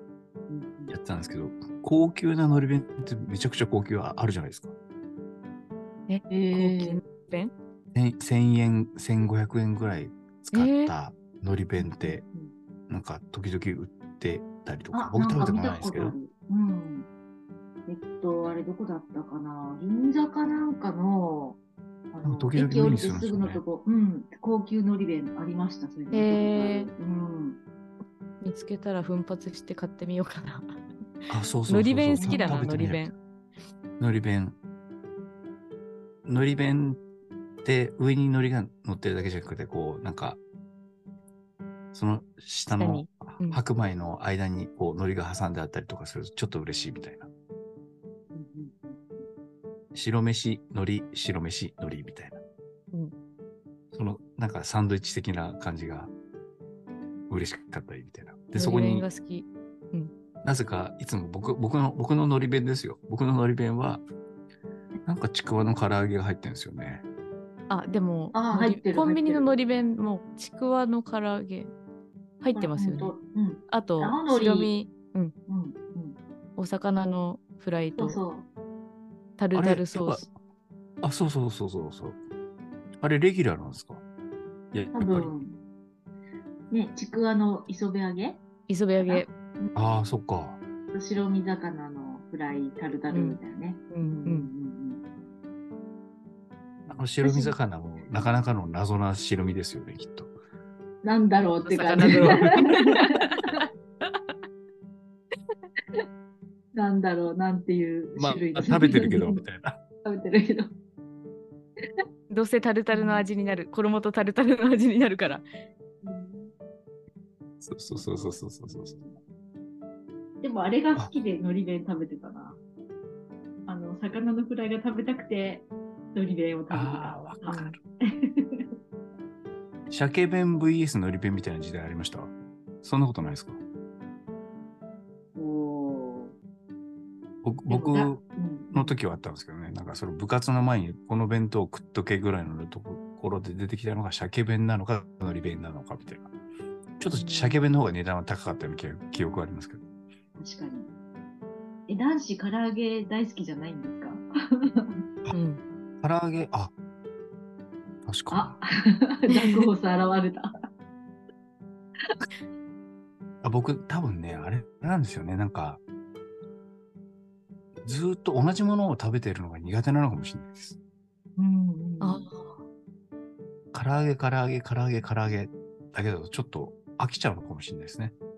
やってたんですけど、高級な海苔弁ってめちゃくちゃ高級ああるじゃないですか。え高級ー弁1000円、1500円ぐらい使った海苔弁って、なんか時々売ってたりとかあ、、僕食べんたかこ見とないたですこけとどある。うん。えっと、あれどこだったかな銀座かなんかの、あなんか時々駅降目りにすてるんですすぐよねのとこ、うん、高級のり弁ありました、それで。へーうん。見つけたら奮発して買ってみようかな。あ、そうそうそうそう。のり弁好きだな、食のべてりみない弁。のり弁。のり弁って上にのりが乗ってるだけじゃなくて、こう、なんか、その下下のにうん白米の間にこう、のりが挟んであったりとかするとちょっと嬉しいみたいな。白飯、のり、白飯、のりみたいな。うんその、なんかサンドイッチ的な感じが嬉しかったりみたいな。で、のそこり弁にが好き。なぜかいつも僕僕の僕ののり弁ですよ。僕ののり弁は、なんかちくわの唐揚げが入ってるんですよね。あ、でも、あーのり入ってるコンビニの入のっり弁もちくわの唐揚げ入ってますよねほ。んとうん。あと青の、り白身、うん。うん。お魚のフライそとうそう。タルあタれルソース。あ、そうそうそうそうそう。あれ、レギュラーなんですかいや、やっ多ぱり。分、ね、ちくわの磯辺揚げ磯辺揚げ。ああ、そっか。白身魚のフライタルタルみたいなね。うんううんうんん。あの白身魚もなかなかの謎な白身ですよね、きっと。うんなんだろうって感じ。魚だ なんだろうなんていうまあ種類、だ食べてるけど、みたいな。 食べてるけど。どうせタルタルの味になる。衣とタルタルの味になるから。そうそうそうそうそうそうそう。でもあれが好きで海苔弁食べてたな。あの、魚のフライが食べたくて、海苔弁を食べてた。あーわかる。鮭弁 VS のり弁みたいな時代ありましたそんなことないですか おー僕、でもなう僕んの時はあったんですけどね、なんかその部活の前にこの弁当を食っとけぐらいのところで出てきたのが鮭弁なのか、海苔弁なのかみたいな。ちょっと鮭弁の方が値段は高かったような記記憶がありますけど。確かに。え、男子唐揚げ大好きじゃないんですか うん。唐揚げ、あ、確か、あダークホース現れた。に。あ僕、多分ね、あれなんですよね、なんか、ずーっと同じものを食べてるのが苦手なのかもしれないです。うんうんあ唐揚げ、唐揚げ、唐揚げ、唐揚げだけだとちょっと飽きちゃうのかもしれないですね。